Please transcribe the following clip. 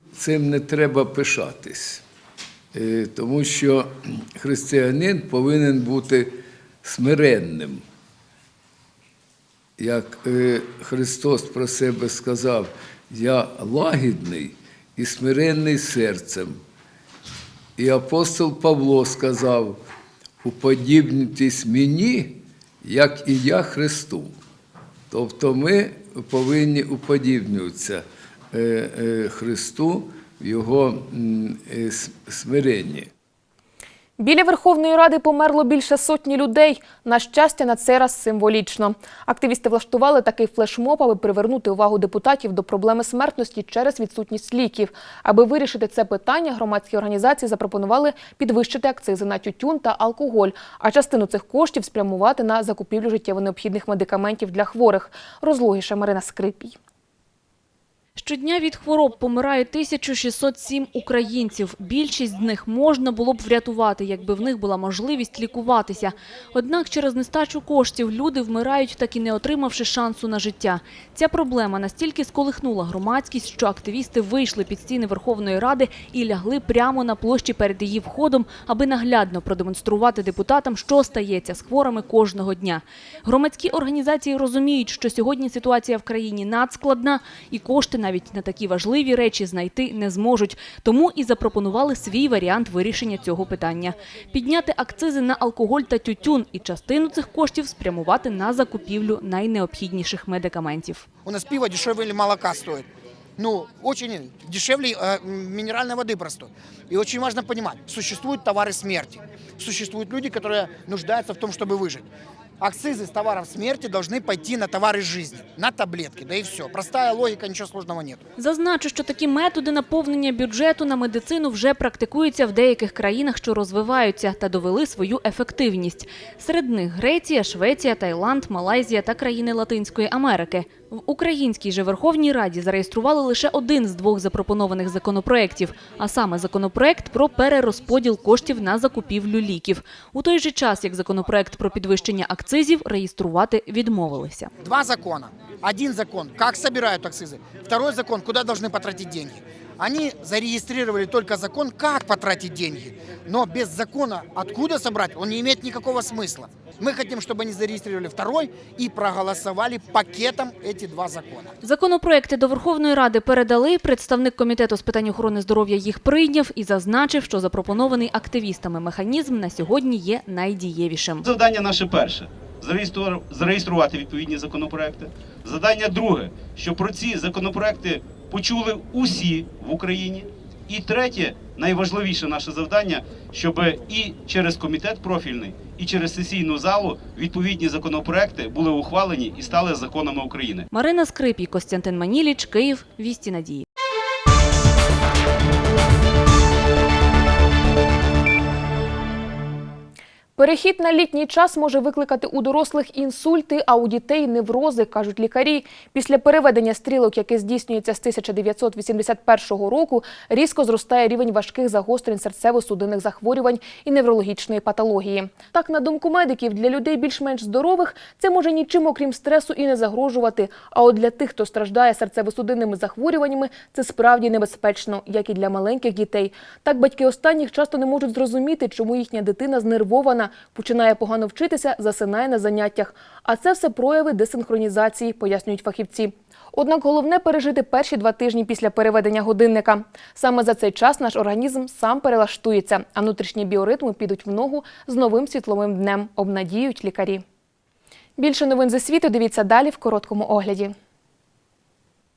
цим не треба пишатись, Е, тому що християнин повинен бути смиренним. Як е, Христос про себе сказав, я лагідний і смиренний серцем. І апостол Павло сказав: уподібнітесь мені, як і я Христу. Тобто ми повинні уподібнюватися е, е, Христу в Його е, смиренні. Біля Верховної Ради померло більше сотні людей. На щастя, на цей раз символічно. Активісти влаштували такий флешмоб, аби привернути увагу депутатів до проблеми смертності через відсутність ліків. Аби вирішити це питання, громадські організації запропонували підвищити акцизи на тютюн та алкоголь, а частину цих коштів спрямувати на закупівлю життєво необхідних медикаментів для хворих. Розлогіше Марина Скрипій. Щодня від хвороб помирає 1607 українців. Більшість з них можна було б врятувати, якби в них була можливість лікуватися. Однак через нестачу коштів люди вмирають, так і не отримавши шансу на життя. Ця проблема настільки сколихнула громадськість, що активісти вийшли під стіни Верховної Ради і лягли прямо на площі перед її входом, аби наглядно продемонструвати депутатам, що стається з хворими кожного дня. Громадські організації розуміють, що сьогодні ситуація в країні надскладна і кошти навіть на такі важливі речі знайти не зможуть. Тому і запропонували свій варіант вирішення цього питання: підняти акцизи на алкоголь та тютюн і частину цих коштів спрямувати на закупівлю найнеобхідніших медикаментів. У нас пиво дешеве чи молока стоїть. ну, очень дешевле э, минеральной воды простой. И очень важно понимать, существуют товары смерти, существуют люди, которые нуждаются в том, чтобы выжить акцизы с товаров смерти должны пойти на товары жизни, на таблетки, да и все. Простая логика, ничего сложного нет. Зазначу, що такі методи наповнення бюджету на медицину вже практикуються в деяких країнах, що розвиваються, та довели свою ефективність. Серед них Греція, Швеція, Таїланд, Малайзія та країни Латинської Америки. В Українській же Верховній Раді зареєстрували лише один з двох запропонованих законопроєктів, а саме законопроект про перерозподіл коштів на закупівлю ліків. У той же час, як законопроект про підвищення акцизів, реєструвати відмовилися. Два закони. Один закон, як збирають акцизи, Второй закон, куди должны потратити деньги. Они зарегистрировали только закон, как потратить деньги. Но без закона, откуда собрать, он не имеет никакого смысла. Мы хотим, чтобы они зарегистрировали второй і проголосували пакетом эти два закони. Законопроекти до Верховної Ради передали. Представник комітету з питань охорони здоров'я їх прийняв і зазначив, що запропонований активістами механізм на сьогодні є найдієвішим. Завдання наше перше зареєструвати відповідні законопроекти. Завдання друге, що про ці законопроекти почули усі в Україні. І третє, найважливіше наше завдання, щоб і через комітет профільний, і через сесійну залу відповідні законопроекти були ухвалені і стали законами України. Марина Скрипій, Костянтин Маніліч, Київ, Вісті Надії. Перехід на літній час може викликати у дорослих інсульти, а у дітей неврози, кажуть лікарі. Після переведення стрілок, яке здійснюється з 1981 року, різко зростає рівень важких загострень серцево-судинних захворювань і неврологічної патології. Так, на думку медиків, для людей більш-менш здорових це може нічим, окрім стресу, і не загрожувати. А от для тих, хто страждає серцево-судинними захворюваннями, це справді небезпечно, як і для маленьких дітей. Так батьки останніх часто не можуть зрозуміти, чому їхня дитина знервована, починає погано вчитися, засинає на заняттях. А це все прояви десинхронізації, пояснюють фахівці. Однак головне пережити перші два тижні після переведення годинника. Саме за цей час наш організм сам перелаштується, а внутрішні біоритми підуть в ногу з новим світловим днем, обнадіють лікарі. Більше новин зі світу дивіться далі в короткому огляді.